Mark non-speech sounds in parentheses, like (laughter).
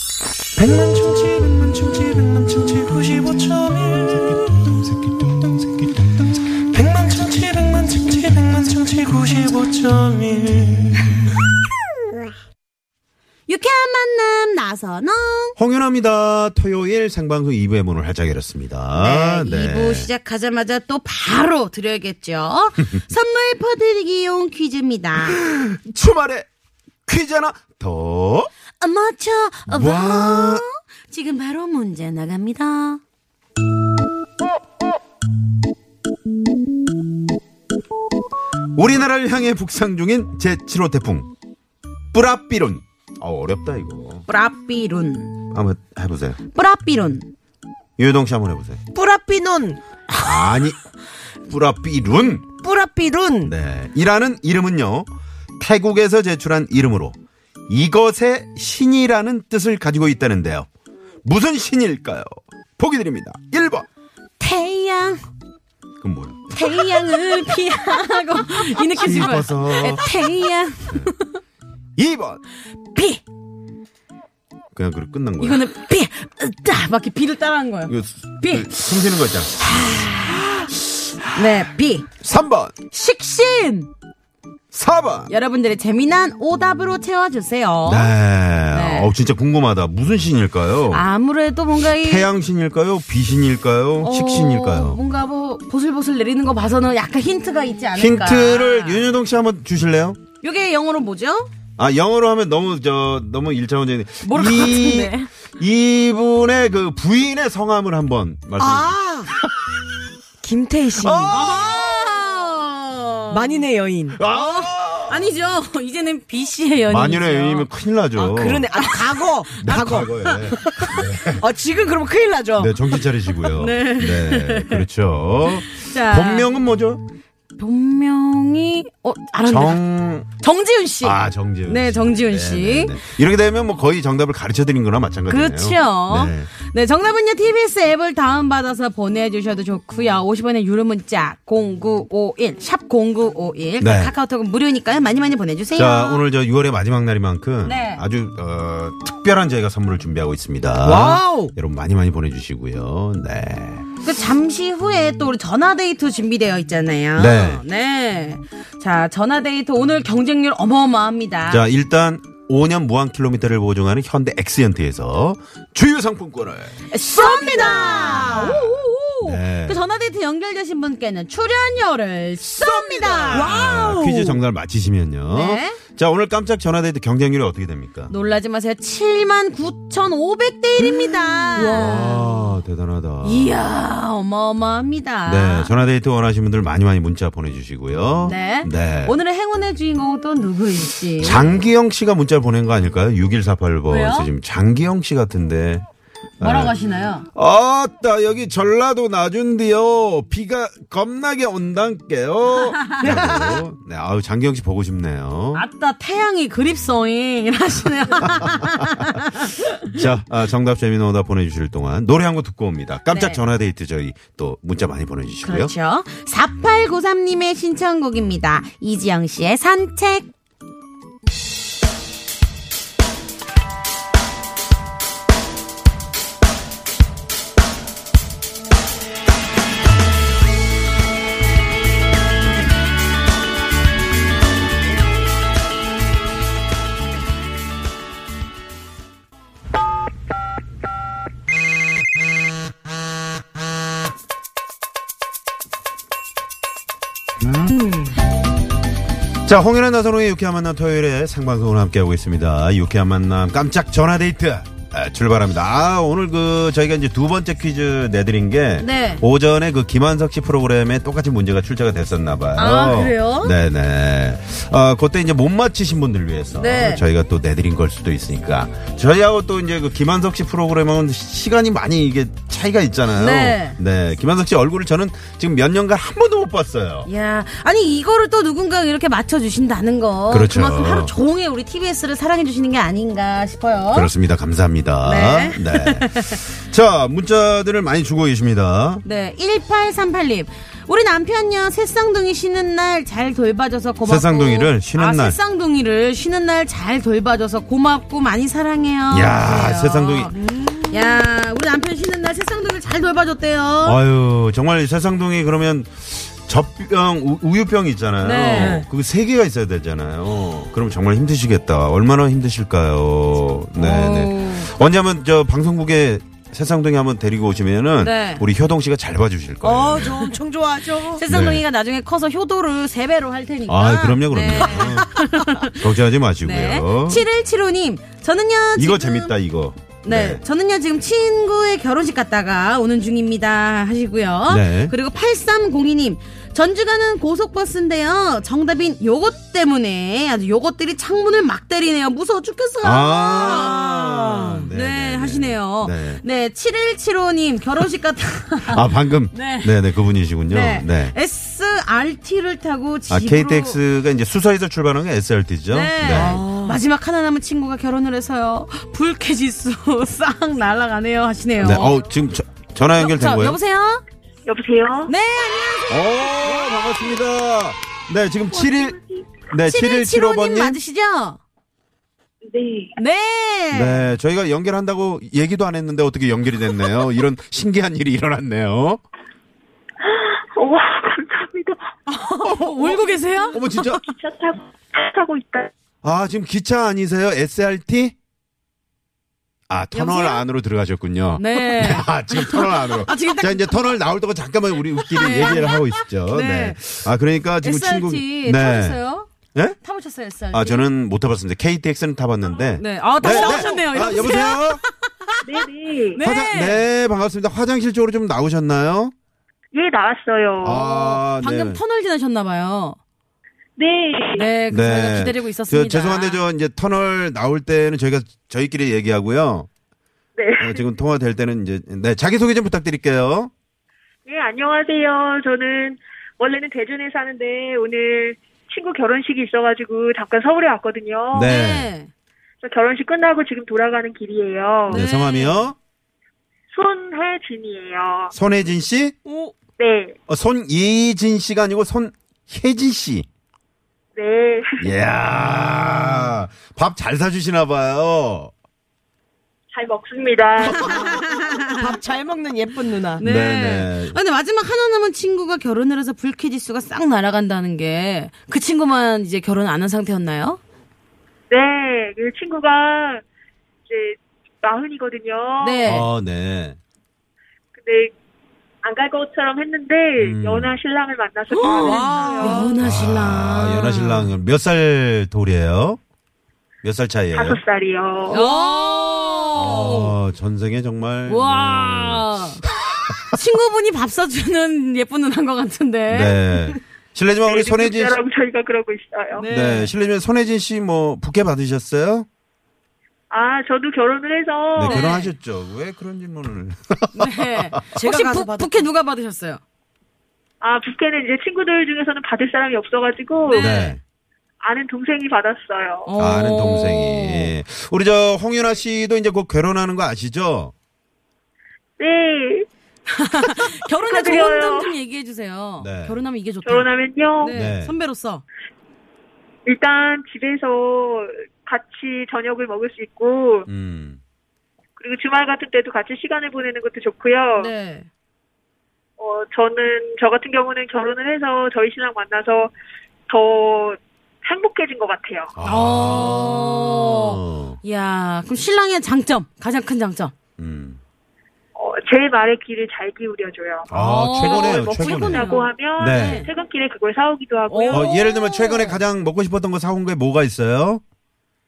백만 충치 백만 충치 백만 충치 95.1 백만 충치 백만 충치 백만 충치 95.1 유쾌한 만남 나선홍 홍윤아입니다. 토요일 생방송 2부의 문을 활짝 열었습니다. 네, 2부 시작하자마자 또 바로 (laughs) 드려야겠죠 선물 퍼드리기용 퀴즈입니다 주말에 퀴즈 하나 더. 맞춰봐 와. 지금 바로 문제 나갑니다 우리나라를 향해 북상 중인 제7호 태풍. 뿌라삐룬. 어, 어렵다, 이거. 뿌라삐룬 한번 해보세요. 뿌라삐룬 유동 씨 한번 해보세요. 뿌라삐논, (laughs) 아니, 뿌라삐룬. 뿌라삐룬, 네. 이라는 이름은요, 태국에서 제출한 이름으로 이것의 신이라는 뜻을 가지고 있다는데요. 무슨 신일까요? 보기 드립니다. 1번. 태양 그건 뭐야? (laughs) 태양을 피하고 이 느낌 지금 네, 씹어서. 태양 2번. 비 그냥 그렇게 끝난 거야. 이거는 비딱막 비를 따라한 거예요 이거 수- 비. 그 숨쉬는 거 있잖아. 네비 3번, 식신 4번. 여러분들의 재미난 오답으로 채워주세요 네. 어, 진짜 궁금하다. 무슨 신일까요? 아무래도 뭔가 이 태양 신일까요? 비신일까요? 어, 식신일까요? 뭔가 뭐 보슬보슬 내리는 거 봐서는 약간 힌트가 있지 않을까. 힌트를 윤여동 씨 한번 주실래요? 이게 영어로 뭐죠? 아 영어로 하면 너무 저 너무 일차원적인 모를 것 같은데. 이분의 그 부인의 성함을 한번 말씀. 해 김태희 씨, 어! 아~ 만인의 여인. 아, 아니죠. (laughs) 이제는 B 씨의 연인. 만연의 여인이면 큰일 나죠. 아, 그러네. 아, 과거. 네, 과거. 과거에. 어, 지금 그러면 큰일 어. 나죠. 네 (laughs) 정신 차리시고요. 네. 그렇죠. 자. 본명은 뭐죠? 본명이 어 알았네. 정. 정... 지훈 씨. 아 정지훈. 네, 씨. 정지훈 씨. 네, 네, 네. 이렇게 되면 뭐 거의 정답을 가르쳐 드린 거나 마찬가지네요. 그렇죠. 네. 네. 정답은요, TBS 앱을 다운받아서 보내주셔도 좋고요 50원의 유료 문자, 0951, 샵0951. 네. 카카오톡은 무료니까요, 많이 많이 보내주세요. 자, 오늘 저 6월의 마지막 날이만큼 네. 아주 어, 특별한 저희가 선물을 준비하고 있습니다. 와우! 여러분 많이 많이 보내주시고요. 네. 그 잠시 후에 또 우리 전화데이트 준비되어 있잖아요. 네. 네. 자, 전화데이트 오늘 경쟁률 어마어마합니다. 자, 일단 5년 무한 킬로미터를 보증하는 현대 엑시언트에서 주유 상품권을 쏩니다! 오오오. 네. 그 전화데이트 연결되신 분께는 출연료를 쏩니다! 아, 퀴즈 정답을 맞히시면요. 네. 자, 오늘 깜짝 전화데이트 경쟁률이 어떻게 됩니까? 놀라지 마세요. 7만 9,500대 1입니다. 와, 아, 대단하다. 이야, 어마어마합니다. 네, 전화데이트 원하시는 분들 많이 많이 문자 보내주시고요. 네. 오늘의 행운의 주인공은 또 누구일지. 장기영 씨가 문자를 보낸 거 아닐까요? 6148번. 왜요? 지금 장기영 씨 같은데. 뭐라고 네. 하시나요? 아따 여기 전라도 나준디요 비가 겁나게 온단께요 라고. 네 아우 장기영 씨 보고 싶네요 아따, 태양이 그립소잉. (laughs) 하시네요. 아, 자 아, 정답 재미는 오다 보내주실 동안 노래 한 곡 듣고 옵니다 깜짝 네. 전화데이트 저희 또 문자 많이 보내주시고요 그렇죠. 4893님의 신청곡입니다. 이지영 씨의 산책. 자 홍연한 나선홍의 유쾌한 만남 토요일에 생방송을 함께하고 있습니다 유쾌한 만남 깜짝 전화데이트 아, 출발합니다. 아, 오늘 그, 저희가 이제 두 번째 퀴즈 내드린 게. 네. 오전에 그 김한석 씨 프로그램에 똑같이 문제가 출제가 됐었나봐요. 아, 그래요? 네네. 아, 그때 이제 못 맞히신 분들 위해서. 네. 저희가 또 내드린 걸 수도 있으니까. 저희하고 또 이제 그 김한석 씨 프로그램은 시간이 많이 이게 차이가 있잖아요. 네. 네. 김한석 씨 얼굴을 저는 지금 몇 년간 한 번도 못 봤어요. 야, 아니 이거를 또 누군가 이렇게 맞춰 주신다는 거. 그렇죠. 그만큼 하루 종일 우리 TBS를 사랑해 주시는 게 아닌가 싶어요. 그렇습니다. 감사합니다. 네. 자, 문자들을 많이 주고 계십니다. 네, 1838님. 우리 남편요 새쌍둥이 쉬는 날 잘 돌봐줘서 고맙고 새쌍둥이를 쉬는 아, 날. 새쌍둥이를 쉬는 날 잘 돌봐줘서 고맙고 많이 사랑해요. 야, 그래요. 음. 새쌍둥이. 야 우리 남편 쉬는 날 새쌍둥이를 잘 돌봐줬대요. 아유, 정말 세상둥이 그러면 젖병, 우- 우유병 있잖아요. 네. 그거 세 개가 있어야 되잖아요. 그럼 정말 힘드시겠다. 얼마나 힘드실까요? 네, 네. 언제 한번 저 방송국에 세상둥이 한번 데리고 오시면은 네. 우리 효동 씨가 잘 봐주실 거예요. 어, 저 엄청 좋아하죠. (laughs) 새쌍둥이가 나중에 커서 효도를 세 배로 할 테니까. 네. 아, 그럼요, 어, 그럼요. 네. (laughs) 네. 걱정하지 마시고요. 7175님, 저는요. 이거 지금- 재밌다, 이거. 네, 저는요 지금 친구의 결혼식 갔다가 오는 중입니다 하시고요. 네. 그리고 8302님 전주 가는 고속버스인데요. 정답인 요것 때문에 아주 요것들이 창문을 막 때리네요. 무서워 죽겠어요. 아, 네, 하시네요. 네. 네. 7175님 결혼식 갔다 (laughs) 아, 방금. 네. 네, 네, 그분이시군요. 네. 네. SRT를 타고 집으로 아, KTX가 이제 수서에서 출발한 게 SRT죠? 네. 마지막 하나 남은 친구가 결혼을 해서요. 불쾌지수 (laughs) 싹 날아가네요 하시네요. 네. 어, 지금 저- 전화 연결된 저, 거예요? 여보세요? 여보세요? 네, 안녕하세요. 오, 반갑습니다. 네, 어, 지금 7일 네, 7175님 7175번님. 맞으시죠? 네. 네. 네, 저희가 연결한다고 얘기도 안 했는데 어떻게 연결이 됐네요. (laughs) 이런 신기한 일이 일어났네요. 오, 어, 감사합니다. 울고 계세요? 어머, 진짜? 기차 타고, 차 타고 있다. 아, 지금 기차 아니세요? SRT? 아, 터널 여보세요? 안으로 들어가셨군요. 네. (laughs) 아, 지금 터널 안으로. 아, 지금 딱- 아, 예. 자, 이제 터널 나올 동안 잠깐만 우리 우리끼리 얘기를 하고 있죠. 네. (laughs) 네. 아, 그러니까 지금 친구. SRT 타보셨어요? 네? 타보셨어요, SRT? 아, 저는 못 타봤습니다. KTX는 타봤는데. 네. 아, 다시 나오셨네요. 아, 여보세요? 네네. 네. 화장, 네, 반갑습니다. 화장실 쪽으로 좀 나오셨나요? 예, 나왔어요. 아, 방금 터널 지나셨나봐요. 네. 네, 그 저희가 기다리고 있었습니다. 그, 죄송한데 저 이제 터널 나올 때는 저희가 저희끼리 얘기하고요. 네. 어, 지금 통화 될 때는 이제 네 자기 소개 좀 부탁드릴게요. 네, 안녕하세요. 저는 원래는 대전에 사는데 오늘 친구 결혼식이 있어가지고 잠깐 서울에 왔거든요. 네. 네. 그래서 결혼식 끝나고 지금 돌아가는 길이에요. 네, 성함이요. 손혜진이에요. 손혜진 씨, 네. 어, 손예진 씨가 아니고 손혜진 씨. 네. (laughs) 이야, 밥 잘 사주시나 봐요. 잘 (laughs) 먹습니다. 밥 잘 먹는 예쁜 누나. 네. 네네. 아, 근데 마지막 하나 남은 친구가 결혼을 해서 불쾌지수가 싹 날아간다는 게 그 친구만 이제 결혼 안 한 상태였나요? 네. 그 친구가 이제 마흔이거든요. 네. 어, 네. 근데 안 갈 것처럼 했는데 음. 연하 신랑을 만나서 결혼했어요. 연하 신랑. 아, 연하 신랑 몇 살 돌이에요? 몇 살 차이에요? 다섯 살이요. 오! 어, 전생에 정말 와. 친구분이 밥 사주는 예쁜 누나인 것 같은데. 네. 실례지만 우리 손혜진 씨, 여러분 저희가 그러고 있어요. 네, 실례지만 손혜진 씨 뭐 부케 받으셨어요? 아 저도 결혼을 해서 네, 결혼하셨죠. 왜 그런 질문을? 네. 혹시 가서 부, 받았- 부케 누가 받으셨어요? 아 부캐는 이제 친구들 중에서는 받을 사람이 없어가지고 네. 아는 동생이 받았어요. 아는 오. 동생이. 우리 저 홍윤아 씨도 이제 곧 결혼하는 거 아시죠? 네 결혼에 좋은 축하드려요. 점 좀 얘기해 주세요. 네. 결혼하면 이게 좋다. 결혼하면요 네. 네. 선배로서. 일단 집에서 같이 저녁을 먹을 수 있고 음. 그리고 주말 같은 때도 같이 시간을 보내는 것도 좋고요. 네. 어, 저는, 저 같은 경우는 결혼을 해서 저희 신랑 만나서 더 행복해진 것 같아요. 어. 네. 야, 그럼 신랑의 장점, 가장 큰 장점. 음. 어, 제 말에 귀를 잘 기울여줘요. 아, 어, 최고네요. 먹고 최고네. 싶었나 싶다고 하면 네. 퇴근길에 그걸 사오기도 하고요. 어, 예를 들면 최근에 가장 먹고 싶었던 거 사온 게 뭐가 있어요?